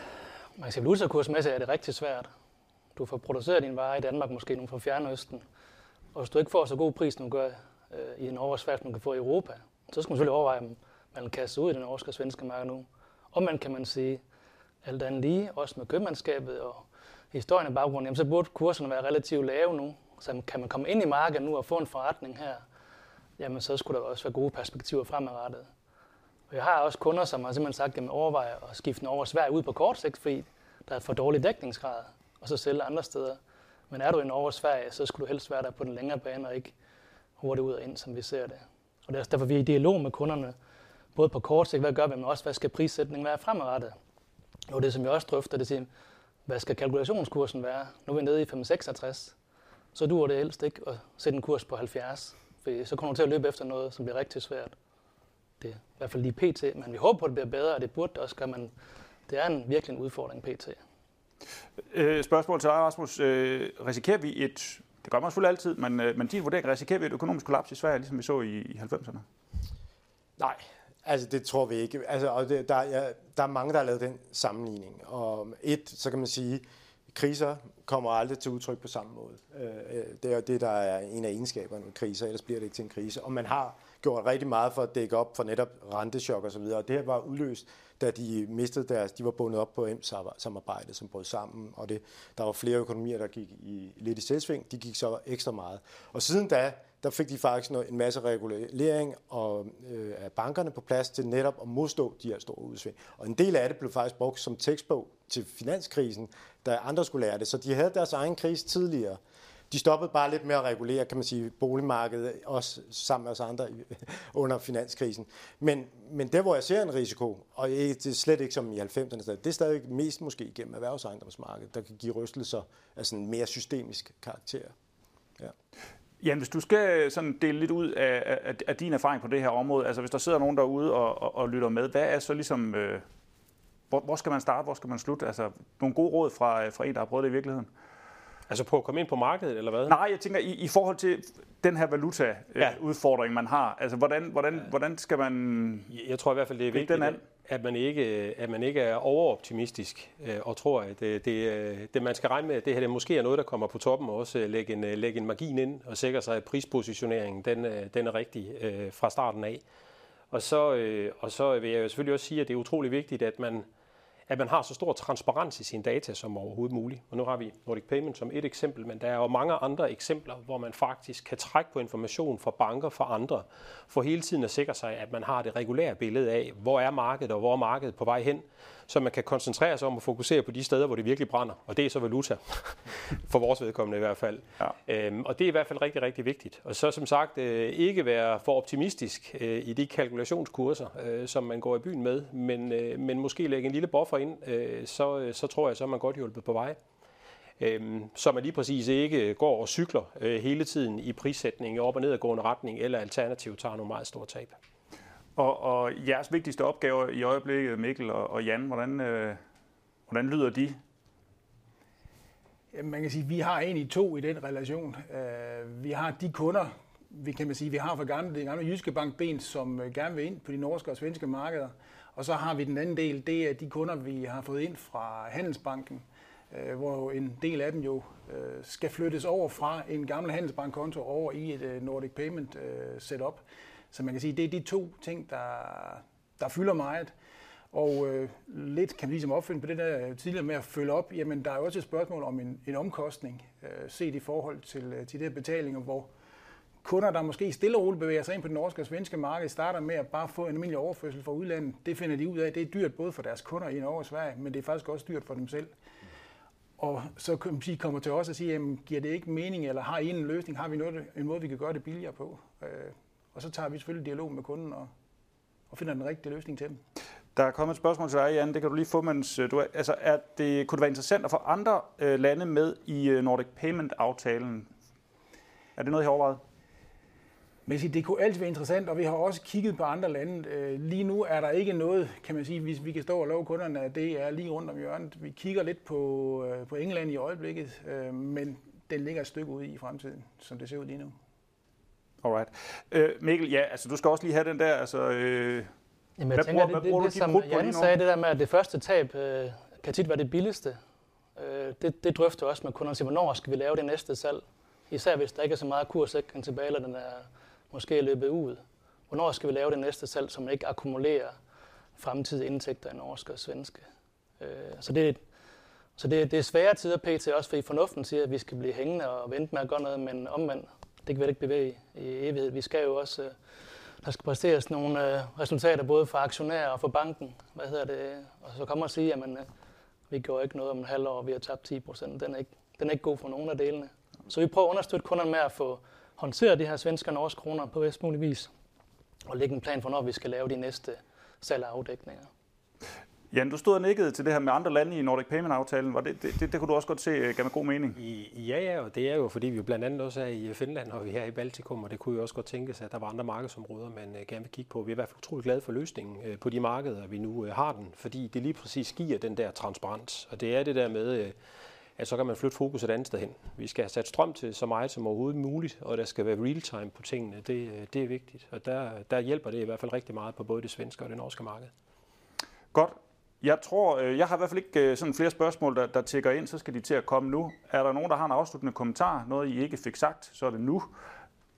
Man kan sige, kursmæssigt er det rigtig svært. Du får produceret din vare i Danmark, måske nogle fra Fjernøsten. Og hvis du ikke får så god pris, nu gør øh, i Norge og Sverige, som du kan få i Europa, så skal man selvfølgelig overveje, om man kan kaste ud i den norske og svenske marked nu. Og man kan man sige, alt andet lige, også med købmandskabet og historien i baggrunden, jamen, så burde kurserne være relativt lave nu. Så kan man komme ind i markedet nu og få en forretning her, jamen så skulle der også være gode perspektiver fremadrettet. Og jeg har også kunder, som har simpelthen sagt, at man overvejer at skifte over Sverige ud på kort sigt, fordi der er for dårlig dækningsgrad, og så sælge andre steder. Men er du i Norge og Sverige, så skulle du helst være der på den længere bane, og ikke hurtigt ud og ind, som vi ser det. Og det er derfor, vi er i dialog med kunderne, både på kort sigt, hvad gør vi, men også, hvad skal prissætningen være fremadrettet? Og det, som jeg også drøfter, det er, hvad skal kalkulationskursen være? Nu er vi nede i 566, så duer det helst ikke at sætte en kurs på 70, For så kommer du til at løbe efter noget, som bliver rigtig svært. Det er i hvert fald lige pt, men vi håber på, at det bliver bedre, og det burde det også gøre, men det er en virkelig en udfordring pt. Øh, spørgsmål til dig, Rasmus. Øh, risikerer vi et, det gør man selvfølgelig altid, men, øh, men din vurdering, risikerer vi et økonomisk kollaps i Sverige, ligesom vi så i, i 90'erne? Nej, altså det tror vi ikke. Altså, og det, der, ja, der er mange, der har lavet den sammenligning. Og et, så kan man sige, kriser kommer aldrig til udtryk på samme måde. Øh, øh det er det, der er en af egenskaberne med kriser, ellers bliver det ikke til en krise. Og man har gjort rigtig meget for at dække op for netop rentechok og så videre. Og det her var udløst, da de mistede deres, de var bundet op på M-samarbejdet, som brød sammen, og det, der var flere økonomier, der gik i, lidt i selvsving, de gik så ekstra meget. Og siden da, der fik de faktisk en masse regulering og, øh, af bankerne på plads til netop at modstå de her store udsving. Og en del af det blev faktisk brugt som tekstbog til finanskrisen, da andre skulle lære det. Så de havde deres egen krise tidligere. De stoppede bare lidt med at regulere, kan man sige, boligmarkedet, også sammen med os andre under finanskrisen. Men, men der, hvor jeg ser en risiko, og det er slet ikke som i 90'erne, det er stadig mest måske igennem erhvervsejendomsmarkedet, der kan give rystelser af sådan mere systemisk karakter. Ja. Jan, hvis du skal sådan dele lidt ud af, af, af din erfaring på det her område, altså hvis der sidder nogen derude og, og, og lytter med, hvad er så ligesom, øh, hvor, hvor skal man starte, hvor skal man slutte? Altså nogle gode råd fra, fra en, der har prøvet det i virkeligheden? Altså på at komme ind på markedet, eller hvad? Nej, jeg tænker, i, i forhold til den her valuta-udfordring, ja. man har, altså hvordan, hvordan, ja. hvordan skal man... Jeg tror i hvert fald, det er vigtigt, at, man ikke, øh, at man ikke er overoptimistisk øh, og tror, at øh, det, det, det, man skal regne med, at det her det måske er noget, der kommer på toppen, og også lægge en, lægge en margin ind og sikre sig, at prispositioneringen den, den er rigtig fra starten af. Og så, og så vil jeg jo selvfølgelig også sige, at det er utrolig vigtigt, at man at man har så stor transparens i sine data som overhovedet muligt. Og nu har vi Nordic Payment som et eksempel, men der er jo mange andre eksempler, hvor man faktisk kan trække på information fra banker, fra andre, for hele tiden at sikre sig, at man har det regulære billede af, hvor er markedet og hvor er markedet på vej hen, så man kan koncentrere sig om at fokusere på de steder, hvor det virkelig brænder. Og det er så valuta, for vores vedkommende i hvert fald. Ja. Øhm, og det er i hvert fald rigtig, rigtig vigtigt. Og så som sagt øh, ikke være for optimistisk øh, i de kalkulationskurser, øh, som man går i byen med, men, øh, men måske lægge en lille buffer ind, øh, så, så tror jeg, så er man godt hjulpet på vej. Øhm, så man lige præcis ikke går og cykler øh, hele tiden i prissætning op- og nedadgående retning, eller alternativt tager nogle meget store tab. Og, og jeres vigtigste opgaver i øjeblikket, Mikkel og, og Jan, hvordan, øh, hvordan lyder de? Jamen, man kan sige, at vi har egentlig to i den relation. Øh, vi har de kunder, vi kan man sige, vi har fra gamle, det gamle Jyske Bank Ben, som øh, gerne vil ind på de norske og svenske markeder. Og så har vi den anden del, det er de kunder, vi har fået ind fra Handelsbanken, øh, hvor en del af dem jo øh, skal flyttes over fra en gammel Handelsbankkonto over i et øh, Nordic Payment øh, setup. Så man kan sige, det er de to ting, der, der fylder meget. Og øh, lidt kan vi ligesom opfinde på det der øh, tidligere med at følge op, jamen der er jo også et spørgsmål om en, en omkostning, øh, set i forhold til, øh, til de her betalinger, hvor kunder, der måske stille og roligt bevæger sig ind på det norske og svenske marked, starter med at bare få en almindelig overførsel fra udlandet. Det finder de ud af, det er dyrt både for deres kunder i Norge og Sverige, men det er faktisk også dyrt for dem selv. Og så kan man kommer til os og siger, jamen, giver det ikke mening, eller har I en løsning, har vi noget, en måde, vi kan gøre det billigere på? Øh, og så tager vi selvfølgelig dialog med kunden og, og finder den rigtige løsning til dem. Der er kommet et spørgsmål til dig, Jan. Det kan du lige få, mens øh, du er, altså, er det, kunne det være interessant at få andre øh, lande med i øh, Nordic Payment-aftalen? Er det noget, I har overvejet? Men det kunne altid være interessant, og vi har også kigget på andre lande. Øh, lige nu er der ikke noget, kan man sige, hvis vi kan stå og love kunderne, at det er lige rundt om hjørnet. Vi kigger lidt på, på England i øjeblikket, men den ligger et stykke ude i fremtiden, som det ser ud lige nu. Alright. Øh, Mikkel, ja, altså du skal også lige have den der, altså... Øh, Jamen, jeg hvad tænker, bruger, det, det, det, det som Jan sagde, det der med, at det første tab øh, kan tit være det billigste. Øh, det, det drøfter også med kunderne, hvornår skal vi lave det næste salg? Især hvis der ikke er så meget kurssikring tilbage, eller den er måske løbet ud. Hvornår skal vi lave det næste salg, man ikke akkumulerer fremtidige indtægter i norske og svenske? Øh, så det, så det, det er svære tider pt. også, fordi fornuften siger, at vi skal blive hængende og vente med at gøre noget, men omvendt, det kan vi ikke bevæge i evighed. Vi skal jo også, øh, der skal præsteres nogle øh, resultater både for aktionærer og for banken. Hvad hedder det? Og så kommer og sige, at man, øh, vi gjorde ikke noget om en halv år, vi har tabt 10 procent. Den, er ikke, den er ikke god for nogen af delene. Så vi prøver at understøtte kunderne med at få håndteret de her svenske og norske kroner på bedst mulig vis, og lægge en plan for, når vi skal lave de næste salg og afdækninger. Jan, du stod og nikkede til det her med andre lande i Nordic Payment-aftalen. Var det, det, det, det kunne du også godt se øh, gav med god mening? Ja, ja, og det er jo, fordi vi jo blandt andet også er i Finland og vi er her i Baltikum, og det kunne jo også godt tænkes, at der var andre markedsområder, man uh, gerne vil kigge på. Vi er i hvert fald utrolig glade for løsningen på de markeder, vi nu har den, fordi det lige præcis giver den der transparens. Og det er det der med, at så kan man flytte fokus et andet sted hen. Vi skal have sat strøm til så meget som overhovedet muligt, og der skal være real time på tingene. Det, det er vigtigt, og der, der hjælper det i hvert fald rigtig meget på både det svenske og det norske marked. Godt. Jeg tror, øh, jeg har i hvert fald ikke øh, sådan flere spørgsmål, der, der tækker ind, så skal de til at komme nu. Er der nogen, der har en afsluttende kommentar, noget I ikke fik sagt, så er det nu.